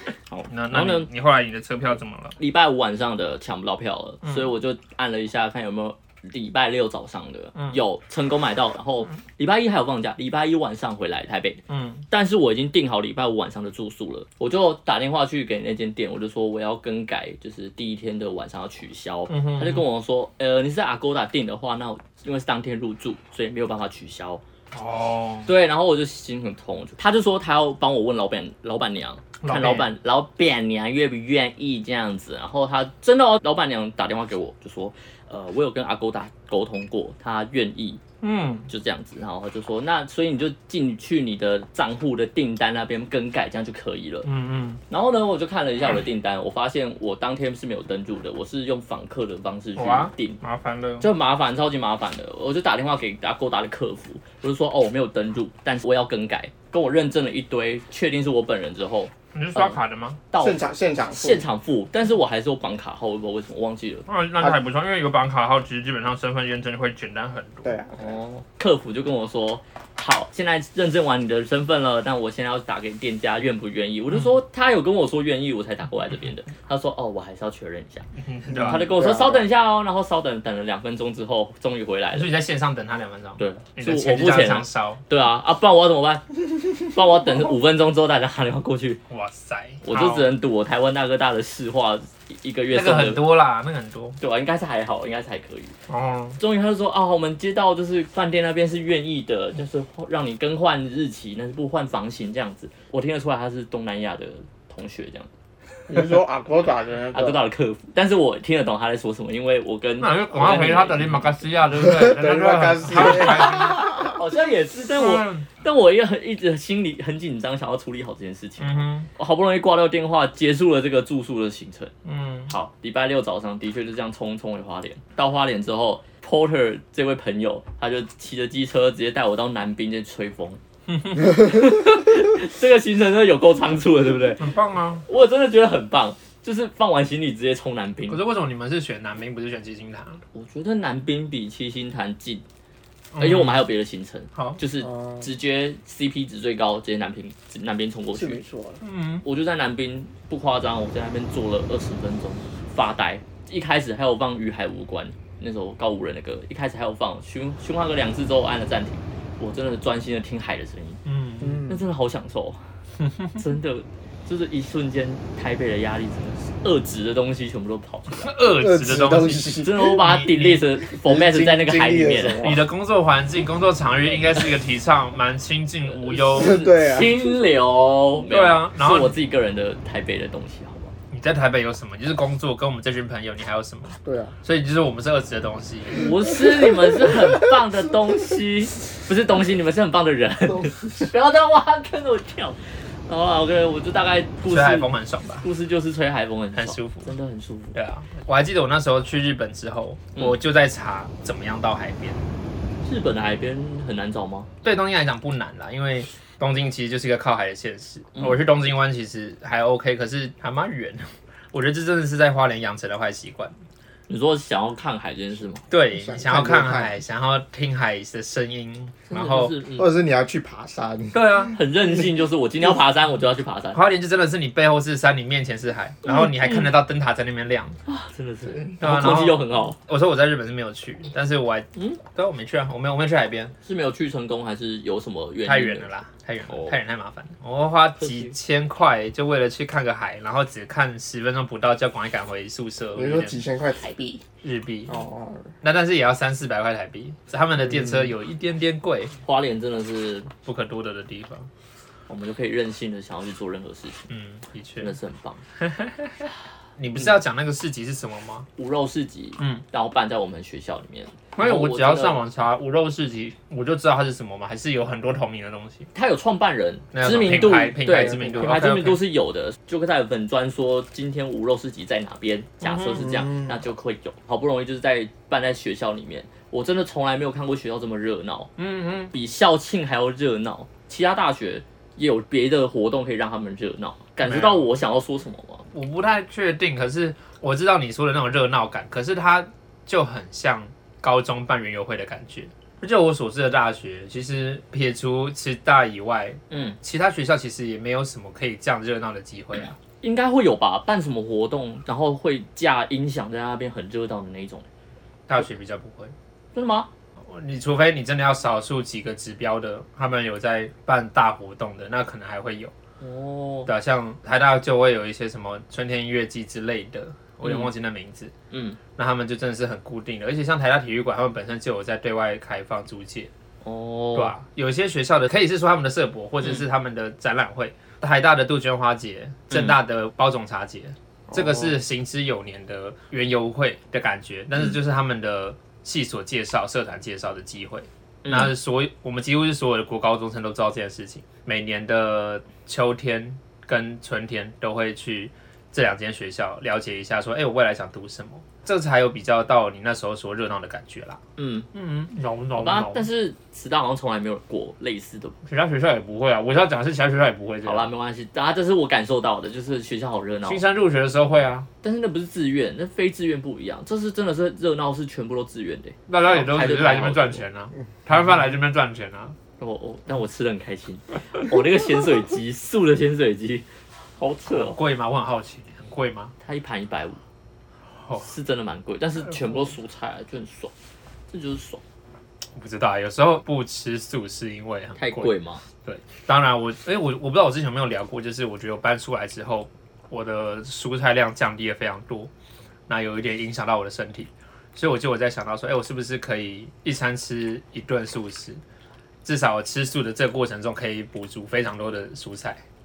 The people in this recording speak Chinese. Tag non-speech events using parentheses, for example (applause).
好，那然那后你呢，你后来你的车票怎么了？礼拜五晚上的抢不到票了，嗯所以我就按了一下，看有没有礼拜六早上的嗯，有成功买到。然后礼拜一还有放假，礼拜一晚上回来台北，嗯，但是我已经订好礼拜五晚上的住宿了，我就打电话去给那间店，我就说我要更改，就是第一天的晚上要取消。嗯哼他就跟我说，呃，你是在 Agoda 订的话，那我因为是当天入住，所以没有办法取消。哦，对，然后我就心很痛，我就他就说他要帮我问老板老板娘，看老老板板老板娘愿不愿意这样子。然后他真的、哦，老板娘打电话给我，就说，呃，我有跟 Agoda 沟通过，他愿意，嗯，就这样子，然后他就说，那所以你就进去你的账户的订单那边更改，这样就可以了。嗯然后呢，我就看了一下我的订单，我发现我当天是没有登录的，我是用访客的方式去哇订嗯，，麻烦了。就很麻烦，超级麻烦的。我就打电话给阿勾达的客服，我就说哦，我没有登录，但是我要更改，跟我认证了一堆，确定是我本人之后，你是刷卡的吗？到现场现场付现场付，但是我还是有绑卡号，我不知道为什么忘记了。那那就还不错，因为有绑卡号，其实基本上身份验证会简单很多。对啊，哦，客服就跟我说，好，现在认证完你的身份了，但我现在要打给店家，愿不愿意？嗯我就说他有跟我说愿意，我才打过来这边的。他说哦，我还是要确认一下。对吧他？就跟我对说啊稍等一下哦，然后稍等等了两分钟之后，终于回来所以了。你在线上等他两分钟，对，嗯你是的我钱付就钱这样啊，烧。对啊，啊，不然我要怎么 (laughs) 办？不然我要等五分钟之后大家打电话过去，哇塞，我就只好能赌我台湾大哥大的市话一一个月那剩个很的，多啦，那个很多。对啊，应该是还好，应该是还可以。哦，终于他就说啊，我们接到就是饭店那边是愿意的，就是让你更换日期，但是不换房型这样子。我听得出来他是东南亚的同学这样，啊你是说阿啊哥打的阿啊那哥个？大的客服，但是我听得懂他在说什么，因为我跟那就赶快回他的利马卡西亚，对不 (laughs) 对？对利马卡西亚亚。哦好像也是，但 (laughs) 我嗯但我也很一直心里很紧张，想要处理好这件事情。嗯哼，我好不容易挂掉电话，结束了这个住宿的行程。嗯，好，礼拜六早上的确就这样匆匆回花莲。到花莲之后，Porter 这位朋友他就骑着机车直接带我到南滨去吹风。 (laughs) 这个行程真的有够仓促的，对不对？很棒啊。我真的觉得很棒，就是放完行李直接冲南滨可。是为什么你们是选南滨，不是选七星潭？我觉得南滨比七星潭近，而且哎我们还有别的行程，嗯好，就是嗯哦直接 CP 值最高，直接南滨南滨冲过是没去。错啊，嗯，我就在南滨，不夸张，我在那边坐了二十分钟，发呆。一开始还有放《与海无关》那首高五人的歌，一开始还有放，循循环个两次之后我按了暂停，我真的专心的听海的 (laughs) 声音，嗯，那嗯，真的好享受，啊真的就是一瞬间台北的压力真的是，遏制的东西全部都跑出来，二职的东西。西真的我把它 delete format 在那个海里面了。你的工作环境、工作场域应该是一个提倡蛮清静 (laughs) 无忧。 (laughs) 嗯对啊清流，对啊然后是我自己个人的台北的东西，好不好？你在台北有什么？就是工作跟我们这群朋友，你还有什么？对啊，所以就是我们是二职的东西。不是，你们是很棒的东西，不是东西，你们是很棒的人。 (laughs) 不要再挖坑我跳。然后啊，OK，我就大概故吹海事风很爽吧？故事就是吹海风很爽很舒服真的很舒服。对啊，我还记得我那时候去日本之后，嗯我就在查怎么样到海边。日本的海边很难找吗？对东京来讲不难啦，因为东京其实就是一个靠海的县市。嗯我去东京湾其实还 OK，可是还蛮远。我觉得这真的是在花莲养成的坏习惯。你说想要看海这件事吗？对，想想要看看就看海，想要听海的声音，真的 (laughs) 然就后是嗯或者是你要去爬山，对啊，很任性，就是我今天要爬山，我就要去爬 (laughs) 山，花莲就真的是你背后是山，你面前是海，然后你还看得到灯塔在那边亮。真的是。对啊， (laughs) 然后然空气又后很好，我说我在日本是没有去，但是我还嗯嗯，对啊，我没去啊，我没有我没有去海边，是没有去成功，还是有什么原因？太远了。啦，太远哦了，太远太麻烦了。我花几千块就为了去看个海，然后只看十分钟不到，就要赶快赶回宿舍，比如有说点几千块台币。日币。哦，那但是也要三四百块台币，他们的电车有一点点贵，花莲真的是，不可多得的地方。我们就可以任性的想要去做任何事情，嗯，的真确的。是很棒。你不是要讲那个市集是什么吗？无肉市集，嗯，然后办在我们学校里面。因为然后我只要真的上，网查无肉市集，我就知道它是什么嘛，还是有很多同名的东西。他有创办人那有什知么名度，品牌品牌对知名度品牌知名度 OK，OK 是有的。就跟他有粉专说今天无肉市集在哪边，假设是这样，嗯那就会有。好不容易就是在办在学校里面，我真的从来没有看过学校这么热闹。嗯嗯，比校庆还要热闹，其他大学也有别的活动可以让他们热闹。感觉到没有我想要说什么吗？我不太确定，可是我知道你说的那种热闹感，可是它就很像高中办园游会的感觉。就我所知的大学，其实撇除师大以外，嗯，其他学校其实也没有什么可以这样热闹的机会啊。应该会有吧？办什么活动，然后会架音响在那边很热闹的那一种，大学比较不会。真的吗？你除非你真的要少数几个指标的，他们有在办大活动的，那可能还会有。哦，对啊，像台大就会有一些什么春天音乐季之类的，我也忘记那名字。嗯，那他们就真的是很固定的，而且像台大体育馆，他们本身就有在对外开放租借，哦，对吧、啊有些学校的可以是说他们的社博，或者是他们的展览会，台大的杜鹃花节，正大的包种茶节，这个是行之有年的园游会的感觉，但是就是他们的系所介绍、社团介绍的机会。嗯那所有我们几乎是所有的国高中生都知道这件事情。每年的秋天跟春天都会去这两间学校了解一下，说，哎、我未来想读什么，这才有比较到你那时候所热闹的感觉啦。嗯，嗯，有好有吧。但是师大好像从来没有过类似的。其他学校也不会啊，我要讲的是其他学校也不会这好啦，样。没关系，大家这是我感受到的，就是啊学校好热闹新，生入学的时候会啊，但是那不是自愿，那非自愿不一样。这是真的是热闹，是全部都自愿的。大家也哦都只是来这边赚钱啊，嗯台湾饭来这边赚钱啊。我我但我吃的很开心。我、那个咸水鸡，素的咸水鸡，好扯哦！贵吗？我很好奇，很贵吗？它一盘一百五哦，是真的蛮贵，但是全部都蔬菜啊，就很爽。这就是爽，我不知道啊，有时候不吃素是因为很太贵吗？对，当然我，哎、我我不知道我之前有没有聊过，就是我觉得我搬出来之后，我的蔬菜量降低了非常多，那有一点影响到我的身体，所以我就我在想到说，哎、我是不是可以一餐吃一顿素食？至少我吃素的这个过程中可以补足非常多的蔬菜。